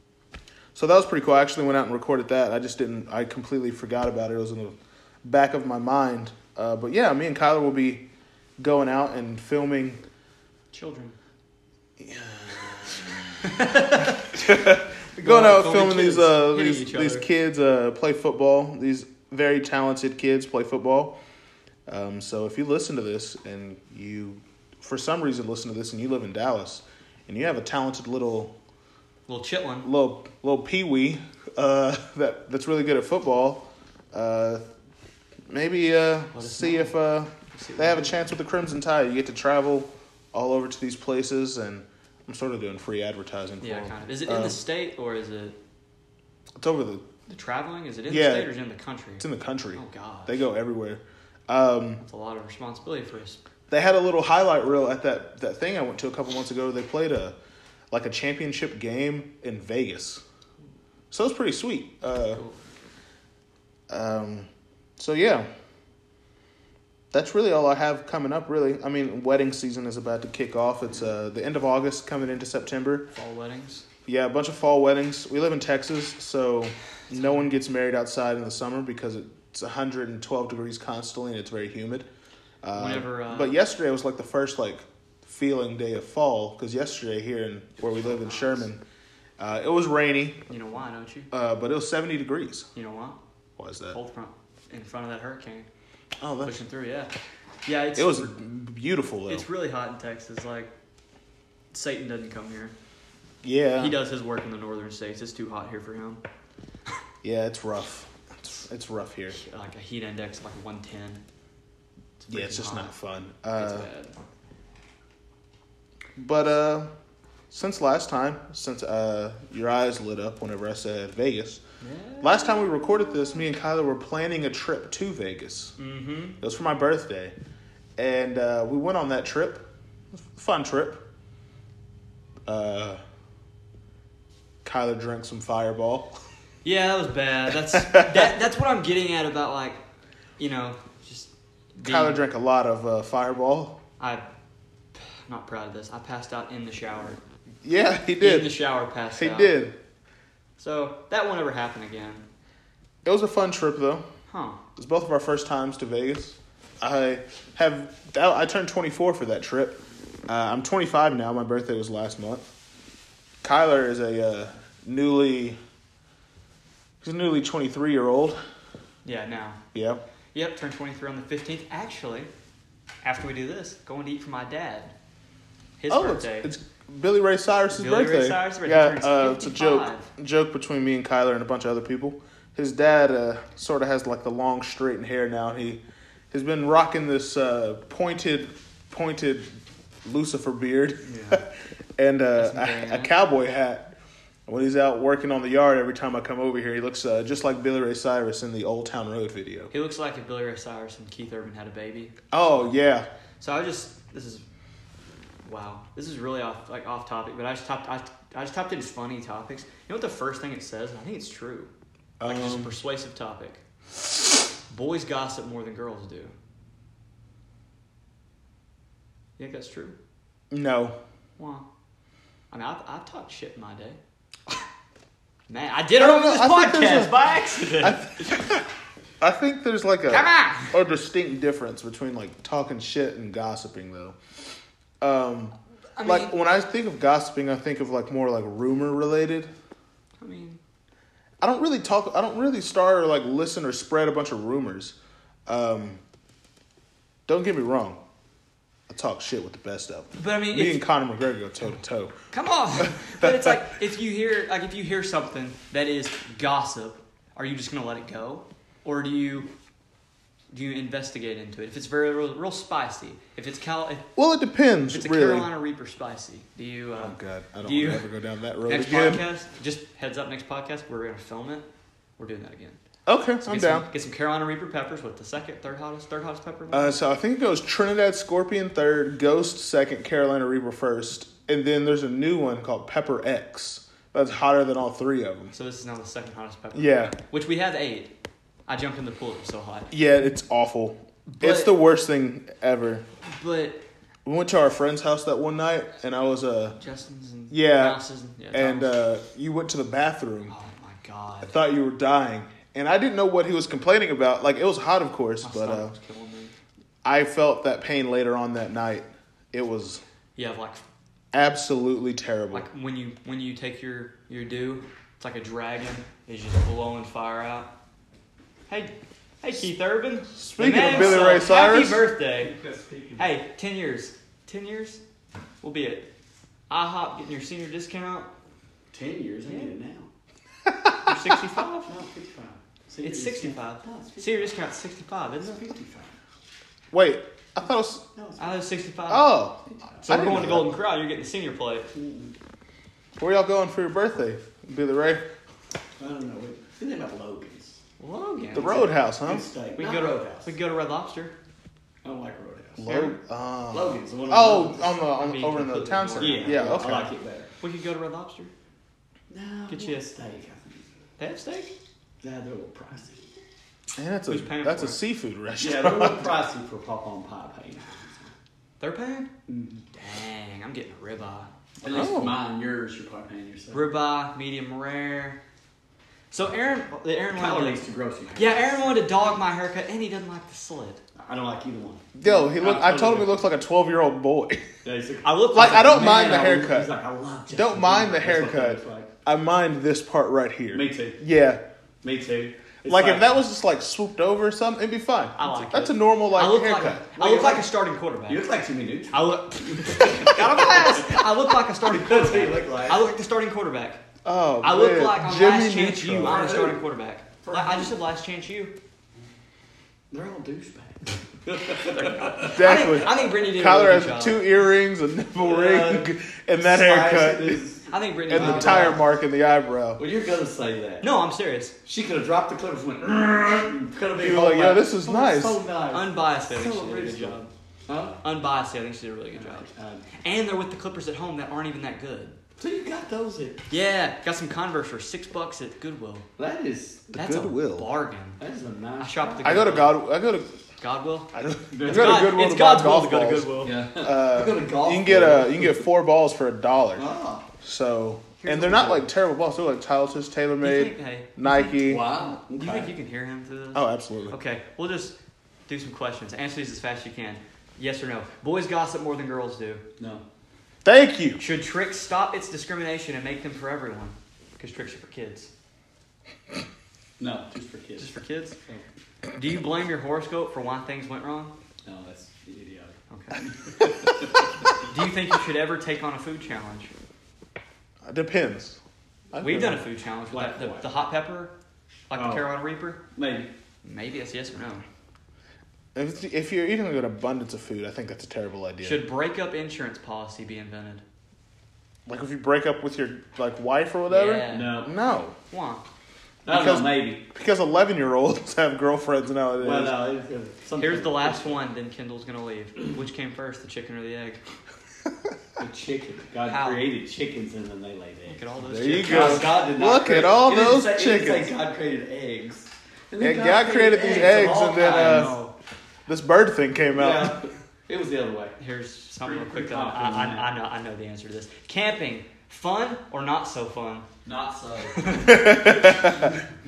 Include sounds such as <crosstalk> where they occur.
So that was pretty cool. I actually went out and recorded that. I just didn't. I completely forgot about it. It was in the back of my mind. Uh, but yeah, me and Kyler will be going out and filming. Children. <laughs> Going out filming filming kids these uh, hitting these each these other. kids uh, play football. These very talented kids play football. Um, so if you listen to this and you, for some reason, listen to this and you live in Dallas, and you have a talented little Little chitlin. little little peewee uh, <laughs> that that's really good at football. Uh, maybe uh, us see know. if uh, See what they have a we do. chance with the Crimson Tide. You get to travel all over to these places, and I'm sort of doing free advertising for Yeah, them. kind of. Is it in Um, the state or is it It's over the the traveling? Is it in Yeah. the state or is it in the country? it's in the country. oh god, They go everywhere. Um, that's a lot of responsibility for us. they had a little highlight reel at that that thing I went to a couple months ago. They played a like a championship game in Vegas, so it's pretty sweet. Uh, Cool. Um, so yeah, that's really all I have coming up. Really, I mean, wedding season is about to kick off. It's uh, the end of August, coming into September. Fall weddings. Yeah, a bunch of fall weddings. We live in Texas, so no one gets married outside in the summer because it's 112 degrees constantly and it's very humid. Uh, Whenever, uh, but yesterday was like the first like feeling day of fall because yesterday here in where we live in Sherman, Uh, it was rainy, You know why, don't you? uh, but it was 70 degrees. You know why? Why is that? Cold front in front of that hurricane Oh, that's, pushing through. Yeah, yeah. It's, it was beautiful, though. It's really hot in Texas. Like Satan doesn't come here. Yeah. He does his work in the northern states. It's too hot here for him. Yeah, it's rough. It's, it's rough here. Like a heat index of like 110. Yeah, it's freaking just hot. not fun. it's Uh, bad. But uh, since last time, since uh, your eyes lit up whenever I said Vegas, Yeah. last time we recorded this, me and Kyler were planning a trip to Vegas. Mm-hmm. It was for my birthday, and uh, we went on that trip. Fun trip. Uh, Kyler drank some Fireball. Yeah, that was bad. <laughs> That's that, that's what I'm getting at about like, you know, just. Being, Kyler drank a lot of uh, Fireball. I, I'm not proud of this. I passed out in the shower. Yeah, he In the did. shower, passed He out. did. So that won't ever happen again, It was a fun trip though. huh? It's both of our first times to Vegas. I have I turned 24 for that trip. Uh, I'm 25 now. My birthday was last month. Kyler is a uh, newly he's a newly 23 year old. Yeah. Now. Yeah, Yep. Turn 23 on the 15th. Actually, after we do this, going to eat for my dad. His oh, it's, birthday. it's Billy Ray Cyrus's Billy Ray birthday. Cyrus' birthday yeah, turns uh, it's a joke 55. joke between me and Kyler and a bunch of other people. His dad uh, sort of has like the long straightened hair now. He has been rocking this uh, pointed pointed Lucifer beard Yeah. <laughs> and uh, That's a, a bad. cowboy hat. When he's out working on the yard, every time I come over here, he looks uh, just like Billy Ray Cyrus in the Old Town Road video. He looks like if Billy Ray Cyrus and Keith Urban had a baby. Oh yeah, So I just this is wow. This is really off like off topic, but I just topped I, I just topped in funny topics. You know what the first thing it says? And I think it's true. Like it's just a um, persuasive topic. Boys gossip more than girls do. You think that's true? no, Wow. I mean, I've, I've talked shit in my day. Man, I did it I don't on know. this I think there's podcast a- by accident. <laughs> I think there's like a Come on. a distinct difference between like talking shit and gossiping though. Um, I like mean- when I think of gossiping, I think of like more like rumor related. I mean, I don't really talk. I don't really start or like listen or spread a bunch of rumors. Um, don't get me wrong. I talk shit with the best of them. But I mean, me if- and Conor McGregor go toe to toe. <laughs> Come on. but it's like if you hear like if you hear something that is gossip, are you just gonna let it go, or do you do you investigate into it? If it's very real, real spicy, if it's Cal, if Well, it depends, it's a really. Carolina Reaper spicy, do you? Uh, Oh God, I don't Do you- wanna ever go down that road next again. podcast, just heads up. Next podcast, we're gonna film it. We're doing that again. Okay, I'm get down. Some, get some Carolina Reaper peppers with the second, third hottest, third hottest pepper. in the Uh, so I think it goes Trinidad Scorpion third, Ghost second, Carolina Reaper first, and then there's a new one called Pepper X. That's hotter than all three of them. So this is now the second hottest pepper. Yeah, Which we had eight. I jumped in the pool. It was so hot. yeah, it's awful. it's But- the worst thing ever. But We went to our friend's house that one night, and I was uh, Justin's and Yeah. Mouse's and yeah, and Thomas. uh, you went to the bathroom. Oh my god. I thought you were dying, and I didn't know what he was complaining about. Like it was hot, of course, My but uh, stomach's killing me. I felt that pain later on that night. It was Yeah, like absolutely terrible. like when you when you take your your dew, it's like a dragon is just blowing fire out. Hey, hey Keith Urban. The Speaking of man Billy Ray himself, Cyrus. happy birthday. Hey, ten years, ten years, we'll be at IHOP getting your senior discount. Ten years, I get it now. <laughs> You're 65. No, fifty-five. See, It's you're- 65. No, it's fifty- Senior discount's 65, it's isn't it? fifty-five. Wait, I thought it was. No, it's I was 65. Oh, so I we're didn't going to know that. Golden Corral. You're getting the senior plate. Where y'all going for your birthday, Billy Ray? I don't know. Wait, Something about Logan's. Logan. The Roadhouse, huh? Good steak. We Not can go to Roadhouse. We can go to Red Lobster. I don't like Roadhouse. Lo- uh, Logan's the one. Oh, on on the I on, mean, over in the completely town north. center. Yeah, Yeah, okay. I like it better. We could go to Red Lobster. No, Get I you a- want steak. I think. They have steak. Nah, they're a little pricey. <laughs> And that's a Who's paying that's for a it? seafood restaurant. Yeah, they're a little pricey for pop on pie paint. They're paying? Mm. Dang, I'm getting a ribeye. At least Oh. mine, yours, your pie paint, yourself. Ribeye, medium rare. So Aaron, uh, the Aaron Tyler wanted needs to, to grow some. yeah, Aaron wanted to dog my haircut, and he doesn't like the slit. I don't like either one. <laughs> Yo, he looked. I'm I told him totally he looks like a twelve year old boy. <laughs> Yeah, he's like, I look Like, I don't Man, mind the I- haircut. He's like, I love Justin Don't mind the Bieber. That's what haircut. he looks like. I mind this part right here. Me too. Yeah. Me too. It's like, if that was just like swooped over or something, it'd be fine. I like That's a it. normal like I look like haircut. a, I look like a starting quarterback. you look like Jimmy Neutron. I <laughs> look got a pass. I look like a starting That's what quarterback. you look like. I look like the starting quarterback. oh, I look man. like on last chance Neutron. you. I'm For a starting who? quarterback. For Like, I who? just said last chance you. They're all douchebags. <laughs> Exactly. I think, I think Brittany did a really Kyler good job. has two earrings, a nipple Yeah. ring, <laughs> and that Slice haircut, is- I think Brittany and did a the good tire job. mark and the eyebrow. Well, you're gonna say that. No, I'm serious. She could have dropped the clip and went. "Rrrr," Could have been You were like, all "Yo, this is "Oh, nice." So nice. Unbiased, I think So she did a good original. job. Huh? Unbiased, I think she did a really good job. Um, And they're with the Clippers at home that aren't even that good. so you got those in. Yeah, got some Converse for six bucks at Goodwill. That is The That's Goodwill. a bargain. that is a I nice. shop at the I go to God. I go to. Godwill. I don't, I It's go God- to Goodwill it's to buy God's will golf to go to balls. Goodwill. <laughs> Yeah. Uh, I go to golf you can get balls. a you can get four balls for a dollar. Ah, So Here's and they're what we not do. like terrible balls. They're like Child's Tailor You think, Made, hey, Nike. wow. do you Okay. think you can hear him through this? Oh, absolutely. Okay, we'll just do some questions. Answer these as fast as you can. Yes or no. Boys gossip more than girls do. No. Thank you. Should tricks stop its discrimination and make them for everyone? Because tricks are for kids. No, just for kids. Just for kids? Oh, Do you blame your horoscope for why things went wrong? no, that's idiotic. <laughs> Okay. do you think you should ever take on a food challenge? It depends. I We've don't done a food challenge with that, Like the, what? the hot pepper, like Oh. the Carolina Reaper. Maybe. Maybe it's yes or no. know. If, if you're eating an abundance of food, I think that's a terrible idea. Should breakup insurance policy be invented? like if you break up with your like wife or whatever. Yeah. No. No, Why? No, Because- no, maybe. because eleven year olds <laughs> have girlfriends nowadays. Well, uh, no. It's, it's something- Here's the last one, then Kendall's gonna leave. Which came first, the chicken or the egg? The chicken. God How? created chickens and then they laid Look eggs. at all those There you chickens. go. God, God did not Look create- at all it didn't those say- it didn't say chickens. God created eggs. And Yeah, God created these eggs of all and then, kinds. uh, Oh, This bird thing came out. yeah, it was the other way. Here's something real quick. Pretty- pretty That I, I, confident. I, know, I know the answer to this. Camping, fun or not so fun? Not <laughs> so. Uh-huh.